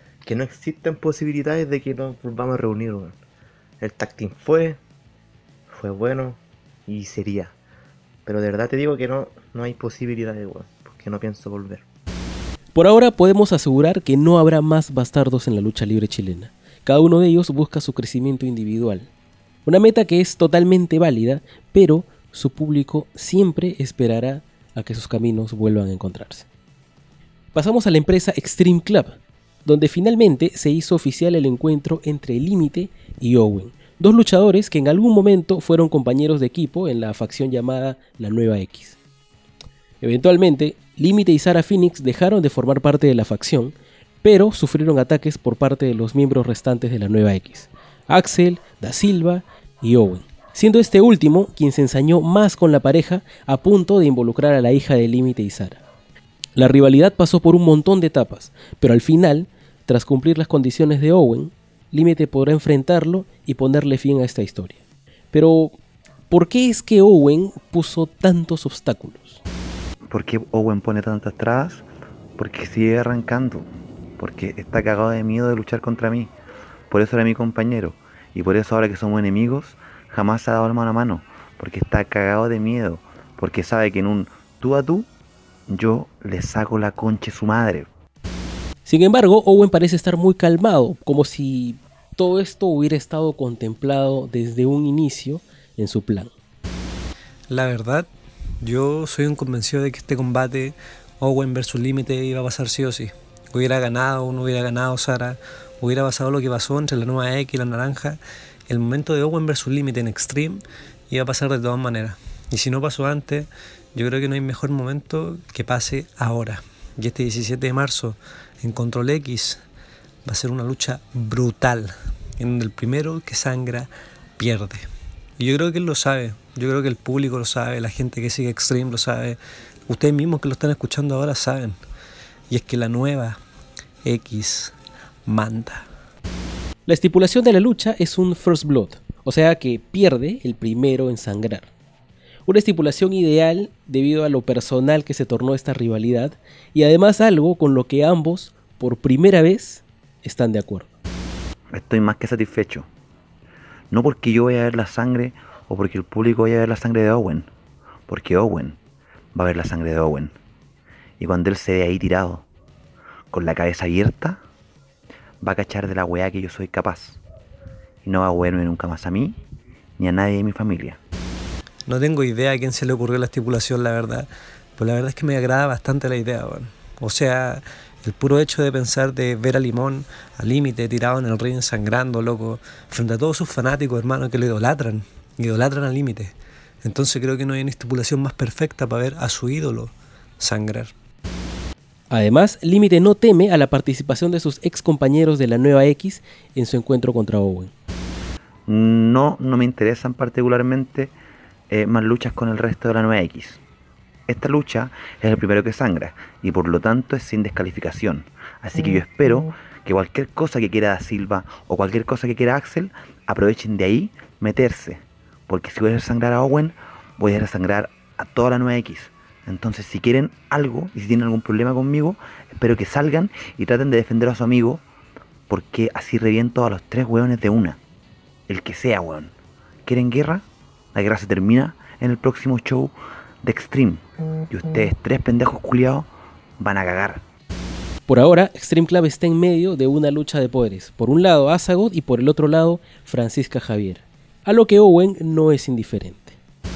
que no existen posibilidades de que nos volvamos a reunir, weón. El tacting fue, fue bueno y sería. Pero de verdad te digo que no, no hay posibilidades, weón. Porque no pienso volver. Por ahora podemos asegurar que no habrá más bastardos en la lucha libre chilena. Cada uno de ellos busca su crecimiento individual. Una meta que es totalmente válida, pero su público siempre esperará a que sus caminos vuelvan a encontrarse. Pasamos a la empresa Extreme Club, donde finalmente se hizo oficial el encuentro entre Límite y Owen, dos luchadores que en algún momento fueron compañeros de equipo en la facción llamada La Nueva X. Eventualmente, Límite y Sara Phoenix dejaron de formar parte de la facción, pero sufrieron ataques por parte de los miembros restantes de la Nueva X, Axel, Da Silva y Owen, siendo este último quien se ensañó más con la pareja a punto de involucrar a la hija de Límite y Sara. La rivalidad pasó por un montón de etapas, pero al final, tras cumplir las condiciones de Owen, Límite podrá enfrentarlo y ponerle fin a esta historia. Pero, ¿por qué es que Owen puso tantos obstáculos? ¿Por qué Owen pone tantas trabas? Porque sigue arrancando, porque está cagado de miedo de luchar contra mí. Por eso era mi compañero, y por eso ahora que somos enemigos, jamás se ha dado la mano a mano, porque está cagado de miedo, porque sabe que en un tú a tú, yo le saco la concha a su madre. Sin embargo, Owen parece estar muy calmado, como si todo esto hubiera estado contemplado desde un inicio en su plan. La verdad, yo soy un convencido de que este combate Owen versus Límite iba a pasar sí o sí. Hubiera ganado no hubiera ganado Sara, hubiera pasado lo que pasó entre la nueva X y la naranja. El momento de Owen versus Límite en Extreme iba a pasar de todas maneras. Y si no pasó antes, yo creo que no hay mejor momento que pase ahora. Y este 17 de marzo en Control X va a ser una lucha brutal, en donde el primero que sangra pierde. Y yo creo que él lo sabe, yo creo que el público lo sabe, la gente que sigue Extreme lo sabe, ustedes mismos que lo están escuchando ahora saben. Y es que la nueva X manda. La estipulación de la lucha es un First Blood, o sea que pierde el primero en sangrar. Una estipulación ideal debido a lo personal que se tornó esta rivalidad y además algo con lo que ambos, por primera vez, están de acuerdo. Estoy más que satisfecho. No porque yo vaya a ver la sangre o porque el público vaya a ver la sangre de Owen, porque Owen va a ver la sangre de Owen. Y cuando él se ve ahí tirado, con la cabeza abierta, va a cachar de la weá que yo soy capaz. Y no va a verme nunca más a mí, ni a nadie de mi familia. No tengo idea a quién se le ocurrió la estipulación, la verdad. Pues la verdad es que me agrada bastante la idea, O sea, el puro hecho de pensar de ver a Limón al límite, tirado en el ring, sangrando, loco, frente a todos sus fanáticos, hermanos, que lo idolatran, idolatran al límite. Entonces creo que no hay una estipulación más perfecta para ver a su ídolo sangrar. Además, Límite no teme a la participación de sus ex compañeros de la Nueva X en su encuentro contra Owen. No, no me interesan particularmente eh, más luchas con el resto de la 9X. Esta lucha es el primero que sangra y por lo tanto es sin descalificación. Así que yo espero que cualquier cosa que quiera Silva o cualquier cosa que quiera Axel aprovechen de ahí meterse. Porque si voy a sangrar a Owen, voy a sangrar a toda la 9X. Entonces si quieren algo y si tienen algún problema conmigo, espero que salgan y traten de defender a su amigo porque así reviento a los tres hueones de una. El que sea, hueón. ¿Quieren guerra? La guerra se termina en el próximo show de Extreme. Y ustedes, tres pendejos culiados, van a cagar. Por ahora, Extreme Club está en medio de una lucha de poderes. Por un lado, Asagot y por el otro lado, Francisca Javier. A lo que Owen no es indiferente.